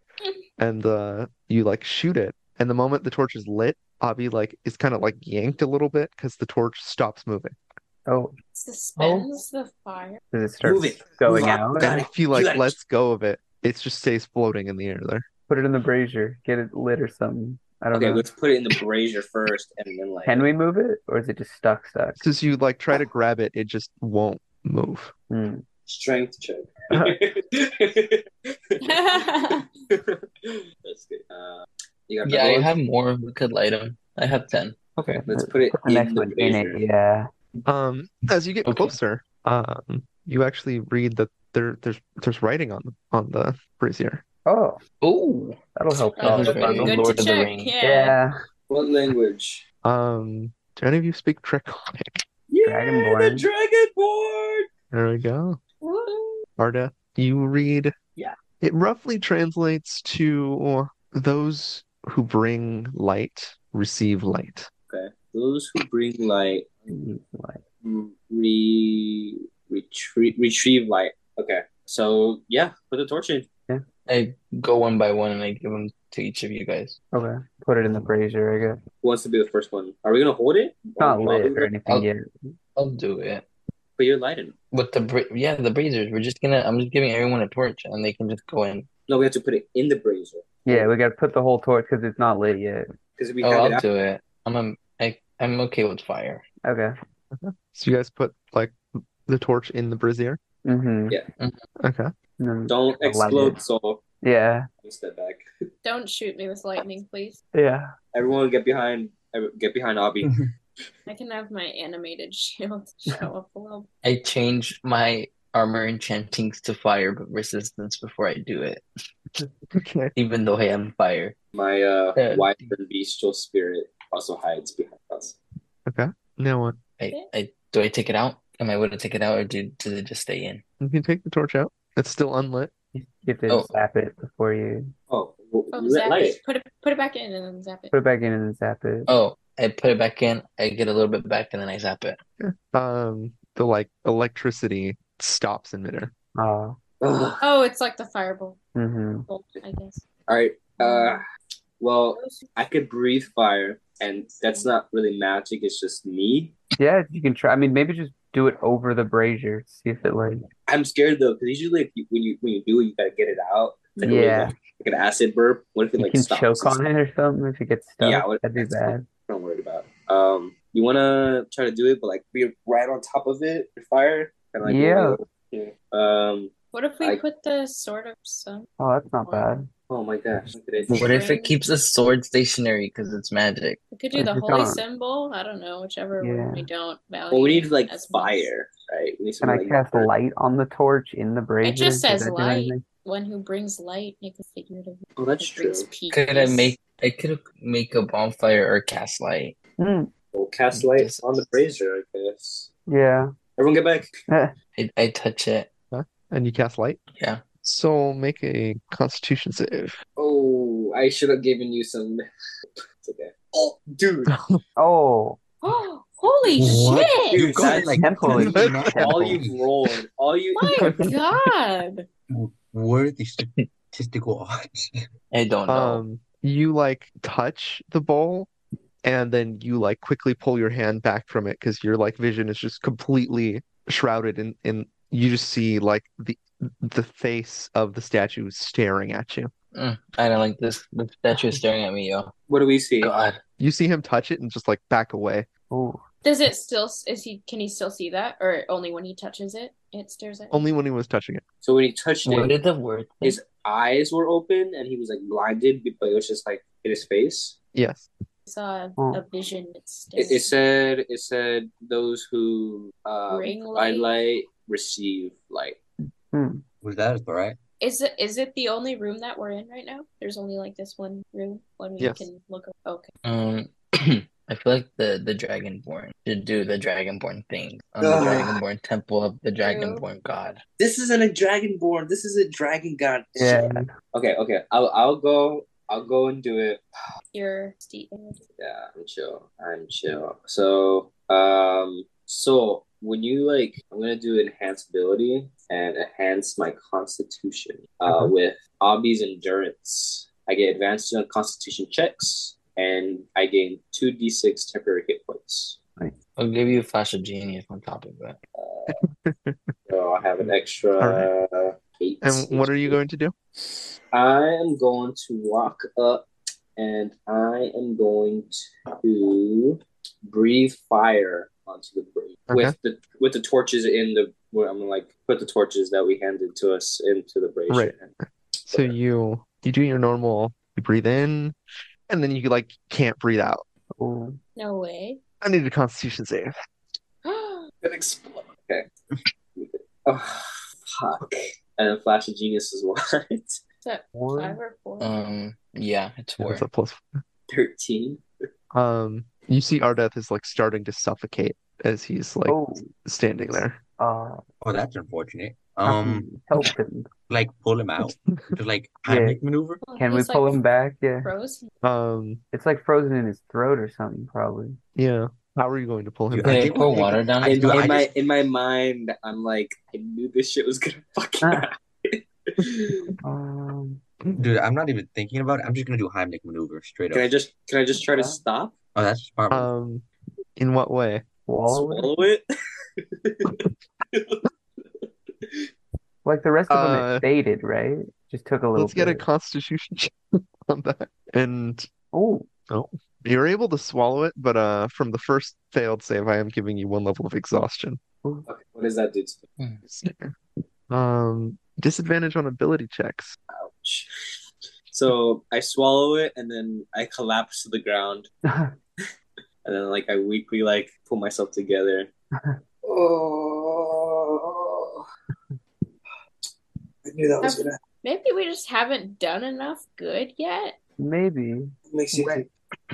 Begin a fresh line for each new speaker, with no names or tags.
and uh, you like shoot it. And the moment the torch is lit, Abi like is kind of like yanked a little bit because the torch stops moving.
Oh,
Suspends
Oh.
the fire.
does it start
Move it.
going
Move up.
out?
Got
And
it.
if you like
got it.
lets go of it, it just stays floating in the air there.
Put it in the brazier. Get it lit or something. I don't
Okay,
know.
let's put it in the brazier first, and then like.
Uh-huh. Can we move it, or is it just stuck, stuck?
So as you like try to grab it, it just won't move.
Hmm.
Strength check.
Oh,
That's good. Uh, you got
yeah, I
another
have more. We could light them. I have ten.
one? Okay, let's put it
Put the
in
next
the
one in
brazier.
it. Yeah.
Um, as you get
Okay.
closer, um, you actually read that there there's there's writing on on the brazier.
Oh,
Oh,
that'll help.
Oh,
solve
that's
the
right.
puzzle.
Good
Lord
to
of the
check.
Rings.
Yeah.
Yeah.
What language?
Um, do any of you speak Draconic?
Dragonborn.
the Dragonborn!
There we go.
Woo.
Arda, you read.
Yeah.
It roughly translates to those who bring light receive light.
Okay, those who bring light re- retrieve retrieve light. Okay, so yeah, put the torch in.
I go one by one and I give them to each of you guys.
Okay. Put it in the brazier. I guess.
Who wants to be the first one? Are we gonna hold it?
It's not lit or
Or-
anything
I'll-
yet.
I'll do it
But you're lighting.
with the bra- yeah the brazers. We're just gonna. I'm just giving everyone a torch and they can just go in.
No, we have to put it in the brazier
Yeah, we gotta put the whole torch because it's not lit yet.
because we
Oh,
have it
I'll
out.
do it. I'm um, I, I'm okay with fire.
Okay.
So you guys put like the torch in the brazier.
Mm-hmm.
Okay.
Don't
Light it.
explode, soul.
Yeah.
Step back.
Don't shoot me with lightning, please.
Yeah.
Everyone, get behind. ev- Get behind Abby.
I can have my animated shield show up a little.
I change my armor enchantings to fire resistance before I do it,
Okay.
even though I am fire.
Mm-hmm.
My uh,
Yeah.
wild and bestial spirit also hides behind us.
Now what?
I, I do I take it out? Am I going to take it out, or do does it just stay in?
You can take the torch out. It's still unlit.
You have to
Oh.
zap it before you
Oh, well,
Oh,
let-
zap
light
it.
it.
Put it. Put it back in and then zap it.
put it back in and zap it.
Oh, I put it back in. I get a little bit back, and then I zap it.
Um, the like electricity stops in midair.
Oh.
Ugh.
Oh, it's like the fireball,
Mm-hmm.
I guess.
All right. Uh, well, I could breathe fire, and that's not really magic. It's just me.
Yeah, you can try. I mean, maybe just do it over the brazier. See if it like.
I'm scared though, because usually if you, when you when you do it, you gotta get it out. It's like, a
Yeah.
little- like an acid burp. What if it
You
like
can
stops?
choke on it or something if it gets stuck.
Yeah, what-
That'd be
that's-
bad.
Don't worry about. it. Um, you wanna try to do it, but like be right on top of it, with fire, and like
Yeah.
yeah. Um.
What if we
I-
put the sword of sun?
Oh, that's not bad.
Oh my gosh. Look at it.
What if it keeps a sword stationary because it's magic?
We could do the
If it's
holy
on.
symbol. I don't know, whichever
Yeah.
one we don't value.
Well, we need like
as much.
fire, right? We need
Can
something
I
like
cast light on the torch in the brazier?
just
Does
says
that do
light.
anything?
One who brings light, make a figurative.
Oh, that's
that brings
true.
peace.
Could I make? I could make a bonfire or cast light.
Hmm,
Well, cast light
This-
on the brazier, I guess.
yeah.
Everyone, get back.
I, I touch it.
And you cast light.
Yeah.
So make a constitution save.
Oh, I should have given you some. It's okay. Oh, dude.
Oh,
Oh, Holy
What?
shit!
Dude,
got
that's
it, like
temple is
Temple.
not
all
temple.
you've rolled, all you.
My god!
What are the statistical odds?
I don't know.
Um, you like touch the bowl and then you like quickly pull your hand back from it because your like vision is just completely shrouded in in you just see like the the face of the statue staring at you.
Mm, I don't like this. The statue is staring at me, yo.
What do we see?
God.
You see him touch it and just like back away.
Ooh.
Does it still? Is he? Can he still see that, or only when he touches it, it stares at?
Um,
Only when he was touching it.
So when he touched
What
it,
did the word think?
his eyes were open and he was like blinded, but it was just like in his face.
Yes.
I saw
Oh.
uh, a vision. That stared.
E, It, it said, "It said those who um,
Ring light.
provide light receive light."
Was that a threat?
Is it is it the only room that we're in right now? There's only like this one room when we
Yes.
can look. o- Okay.
Um, I feel like the the Dragonborn should do the Dragonborn thing on the
Ugh.
Dragonborn temple of the Dragonborn god.
This isn't a dragonborn. This is a dragon god.
Yeah.
Okay. Okay. I'll I'll go. I'll go and do it.
Your Steven.
Yeah, I'm chill. I'm chill. So, um, so when you like, I'm gonna do enhance ability and enhance my constitution uh, with Obby's endurance. I get advantage on constitution checks, and I gain two d6 temporary hit points.
I'll give you a flash of genius on top of that.
Uh, so I have an extra eight.
And what are you going to do?
I am going to walk up and I am going to breathe fire onto the bridge with the with the torches in the where I'm gonna like put the torches that we handed to us into the brazier.
Right. So you you do your normal, you breathe in, and then you like can't breathe out.
Ooh.
No way.
I need a constitution save.
It explodes. Okay. oh, fuck. And then Flash of Genius is what?
Five or four.
uh,
Um, yeah, it's
Yeah,
four.
that's a plus
Thirteen.
Um, you see Ardeth is like starting to suffocate as he's like
Oh.
standing there.
Uh,
Oh, that's unfortunate. Um,
um, help him.
like pull him out, to like panic maneuver.
Oh,
Can we
he's,
pull
like,
him back? Yeah.
Frozen.
Um,
It's like frozen in his throat or something, probably.
yeah. How are you going to pull him
Dude,
back?
I
They
think we
pour
take-
water down
I-
his
In,
dude,
mouth?
I
in my
just-
in my mind, I'm like, I knew this shit was gonna fucking
Ah.
happen. Can
Um,
Dude, I'm not even thinking about it. I'm just gonna do Heimlich maneuver straight up.
I just can I just try to
Yeah.
stop?
Oh, that's a smart. move.
Um, in what way?
swallow it?
Swallow it?
Like the rest of them,
Uh,
it faded, right? Just took a little
Let's get a
bit.
constitution check on that. And
Oh,
you're able to swallow it, but uh, from the first failed save, I am giving you one level of exhaustion.
Okay, what does that do to me?
Um, disadvantage on ability checks.
Ouch. So I swallow it and then I collapse to the ground and then like I weakly like pull myself together. oh, I knew that was gonna
Maybe we just haven't done enough good yet.
maybe.
makes you think.